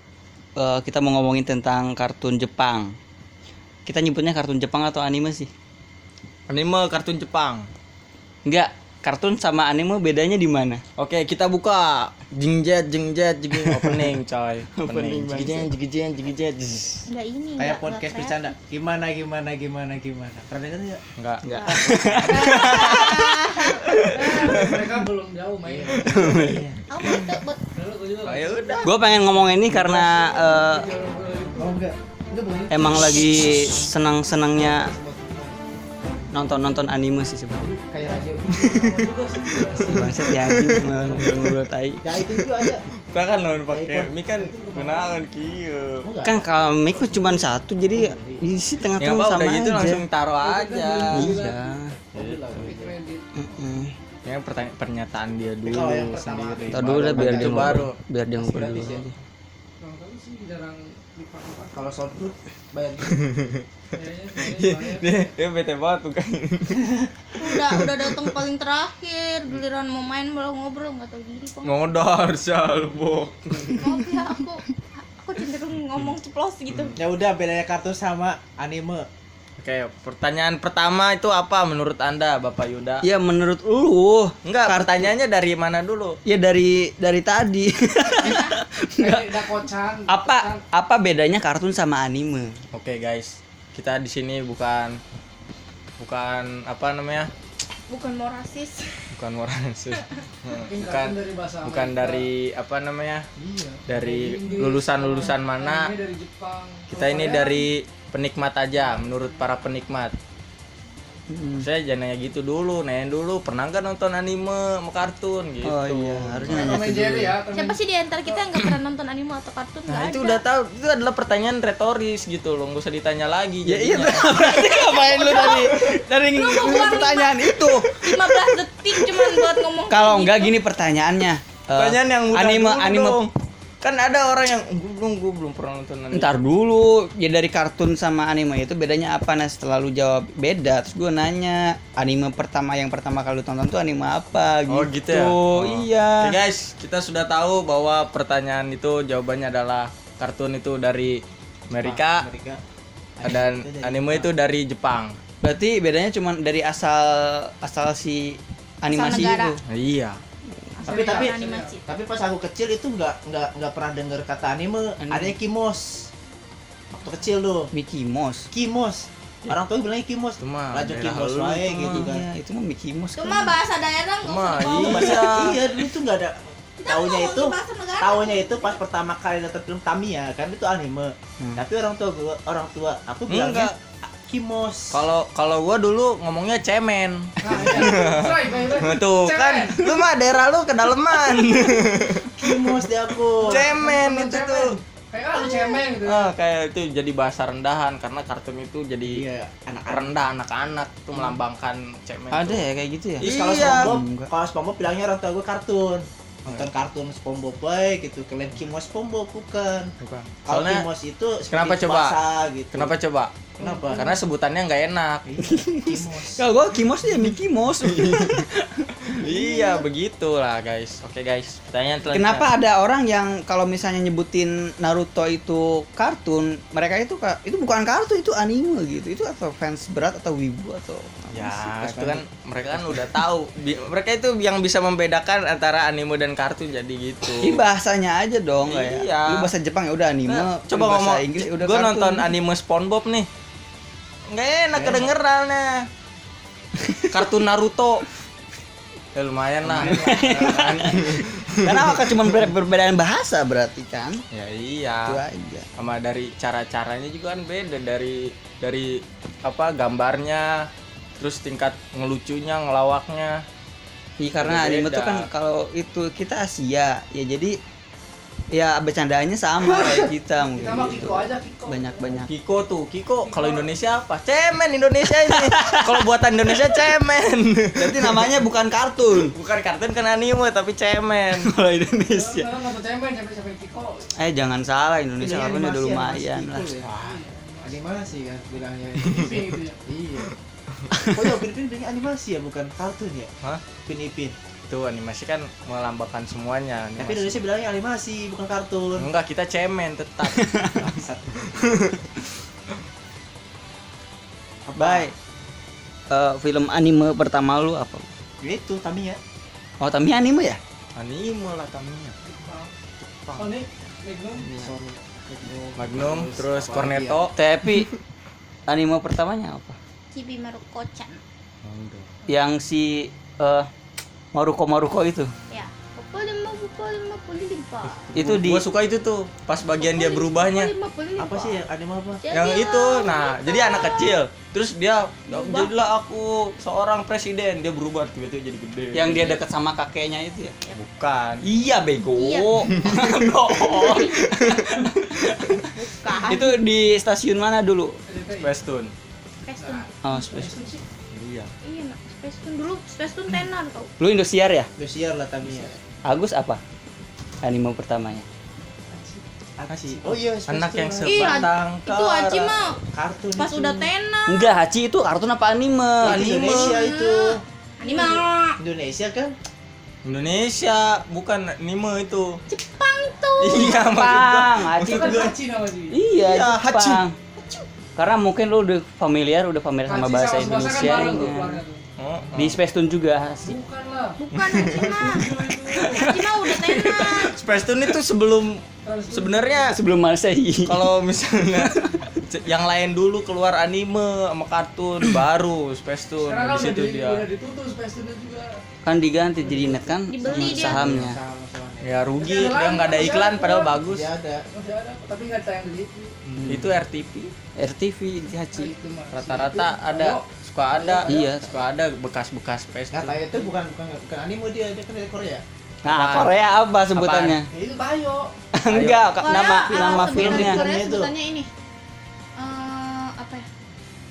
eh, kita mau ngomongin tentang kartun Jepang. Kita nyebutnya kartun Jepang atau anime sih? Anime kartun Jepang. Enggak, kartun sama anime bedanya di mana? Oke, kita buka jingjet jingjet jing opening coy. Opening. Jigijen jigijen jigijet. Enggak ini. kayak podcast bercanda gimana gimana gimana gimana pernah dengar nggak Enggak. Enggak. mereka belum jauh main Iya. Oh, ya. Gue pengen ngomong ini karena boleh emang lagi senang-senangnya nonton-nonton anime sih sebenarnya. kayak radio Bangsat ya anjing ngobrol-ngobrol tai. ya itu juga ada Kita kan lawan pakai mic kan kenalan kieu. Kan kalau mic mah cuma satu jadi isi Ya tengah-tengah apa sama udah gitu aja. langsung taruh aja. Iya. Gitu. kredit Mm-mm. Ya pertanyaan pernyataan dia dulu kalau yang pertama- sendiri. Tau dulu lah biar dia baru. ngobrol, biar dia ngobrol dulu. Gratis aja. Bang kali sih jarang dipakai kalau soundproof bayar kayaknya dia, dia bete banget tuh kan. udah udah datang paling terakhir giliran mau main malah ngobrol nggak tahu diri kok Ngodar salbok. maaf ya aku aku cenderung ngomong ceplos gitu ya udah bedanya kartun sama anime Oke, pertanyaan pertama itu apa menurut Anda, Bapak Yuda? Ya menurut lu Enggak, pertanyaannya dari mana dulu? ya dari dari tadi. udah kocan apa apa bedanya kartun sama anime? Oke, guys. Kita di sini bukan bukan apa namanya? bukan mau rasis Bukan sih. Mungkin bukan dari bahasa bukan dari apa namanya? iya Dari lulusan-lulusan mana? Ini dari Jepang Kita ini dari penikmat aja menurut para penikmat. Hmm. Saya jangan nanya gitu dulu, nanya dulu pernah nggak nonton anime sama kartun gitu. Oh iya, harusnya nanya Tom and itu Jerry dulu. ya siapa sih di antara kita yang nggak pernah nonton anime atau kartun nggak Nah ada itu udah tahu itu adalah pertanyaan retoris gitu loh nggak usah ditanya lagi Ya iya berarti ngapain lu dari dari pertanyaan itu? 15 detik cuman buat ngomong Kalau enggak gitu. gini pertanyaannya. eh, Pertanyaan yang mudah anime dulu anime dong. Kan ada orang yang gue belum gue belum pernah nonton anime Ntar dulu, ya dari kartun sama anime itu bedanya apa? Nah setelah lu jawab beda, terus gue nanya anime pertama yang pertama kali lu tonton tuh anime apa gitu? Oh gitu ya? Oh. Iya. Oke guys, kita sudah tahu bahwa pertanyaan itu jawabannya adalah kartun itu dari Amerika Amerika dan anime itu dari Jepang. Berarti bedanya cuma dari asal asal si animasi negara. itu. Iya. Tapi tapi animasi tapi pas aku kecil itu nggak nggak nggak pernah dengar kata anime. Anime. adanya kimos. Waktu kecil tuh. Mickey Mouse. kimos. Orang tua bilangnya kimos. Itu mah lanjut kimos wae itu gitu kan. Iya, itu mah Mickey Mouse. cuma kan. bahasa daerah nggak Cuma, usah iya. Bahasa, iya dulu tuh nggak ada. Taunya ngomongin itu taunya itu pas pertama kali nonton film Tamiya kan? Itu anime. Hmm. tapi orang tua gua orang tua aku bilangnya kimos Kalau kalau gua dulu ngomongnya cemen. nah iya Try, bye, bye. Tuh kan, lu mah daerah lu kedaleman. kimos deh aku cemen itu Cemen. tuh. kayak ah lu cemen gitu Ah, kayak itu jadi bahasa rendahan karena kartun itu jadi iya anak rendah anak-anak tuh melambangkan cemen. Ada tuh. ya kayak gitu ya? Terus kalau Iya. SpongeBob, kalau SpongeBob bilangnya orang tua gue kartun. Nonton kartun SpongeBob baik gitu. Kalian Kimos SpongeBob bukan. Bukan. Kalau Soalnya Kimos itu Kenapa coba? Gitu. kenapa coba? Kenapa? Karena sebutannya nggak enak. Iya, Kimos. Kalau gua Kimos ya Mickey Mouse. iya, begitulah guys. Oke guys, pertanyaan selanjutnya. Kenapa ada orang yang kalau misalnya nyebutin Naruto itu kartun, mereka itu itu bukan kartun itu anime gitu. Itu atau fans berat atau wibu atau Ya, sih? itu kan mereka kan udah tahu. Bi- Mereka itu yang bisa membedakan antara anime dan kartun jadi gitu. Ini bahasanya aja dong kayak. Iya. Lu bahasa Jepang ya udah anime. Nah, coba bahasa ngomong Inggris ya udah gue kartun. nonton anime SpongeBob nih nggak enak kedengerannya kartun Naruto ya lumayan lah Karena akan cuma ber- perbedaan bahasa berarti kan? ya Itu iya aja. sama dari cara caranya juga kan beda dari dari apa gambarnya terus tingkat ngelucunya ngelawaknya Iya karena Beda. anime tuh kan kalau itu kita Asia ya jadi ya bercandanya sama kayak kita mungkin kita gitu. Kiko aja Kiko Banyak banyak. Kiko tuh Kiko kalau Indonesia apa cemen Indonesia ini kalau buatan Indonesia cemen Berarti namanya bukan kartun. bukan kartun kan anime tapi cemen Kalau Indonesia. Cemen Kiko Eh jangan salah Indonesia kartun udah lumayan lah. animasi. Animasi kan bilangnya. Iya. Oh ya, Upin Ipin bilangnya animasi ya bukan kartun ya? Hah? Upin Ipin. itu animasi kan melambangkan semuanya. Tapi animasi. Indonesia bilangnya animasi bukan kartun. Enggak, kita cemen tetap. Baik. Eh, film anime pertama lu apa? Itu Tamiya. Oh, tapi anime ya? Anime lah Tamiya. Sonic, Magnum. Sorry. Magnum, terus Cornetto. Tapi anime pertamanya apa? Cibi Maruko-chan. Yang si eh Maruko Maruko itu. Ya. Itu di Gua suka itu tuh pas bagian dia berubahnya. Apa sih yang anime apa? Yang itu, nah, jadi anak kecil. Terus dia jadilah aku seorang presiden, dia berubah tiba-tiba jadi gede. yang dia dekat sama kakeknya itu ya. bukan. Iya bego. Iya. Bukan. itu di stasiun mana dulu? Space Tune. Oh, Space. Iya. Iya, nak. Space Tune dulu. Space Tune tenar tau. Lu Indosiar ya? Indosiar lah Tamiya. Agus apa? Anime pertamanya. Hachi. Oh iya, Space Anak yang sebatang itu Haji kara. mah kartun pas itu. udah tenar. Enggak, Hachi itu kartun apa anime? Itu Indonesia itu. Anime Indonesia kan? Indonesia, bukan anime itu. Jepang tuh. Iya. Jepang, Hachi Itu itu. Hachi nama sih. Iya, Iya, Jepang. Karena mungkin lu udah familiar, udah familiar sama bahasa sama kan Indonesia. tuh tuh. Oh, Di Space Tune juga Hachi. Bukan lah. Bukan Haji mah. Haji mah udah tenar. Space Tune itu sebelum sebenarnya Sebelum Masehi. kalau misalnya yang lain dulu keluar anime sama kartun baru Space Tune kan di situ di, dia. udah ditutup Space Tune juga. Kan diganti jadi net kan Dibeli dia. sahamnya. Sama. Ya rugi dia nggak ada iklan padahal bagus. Dia ada. Masih ada, tapi nggak tayang di TV. Itu RTP. RTV di Hachi. Itu mah. Rata-rata ada suka ada Iya. suka ada bekas-bekas Space Nggak Tune. tahu itu bukan bukan bukan anime dia, dia kan dari Korea. Nah, Korea apa sebutannya? Ya, itu Tayo. Enggak, Kak, Korea, nama nama filmnya. Korea itu. sebutannya ini. Eh, apa ya?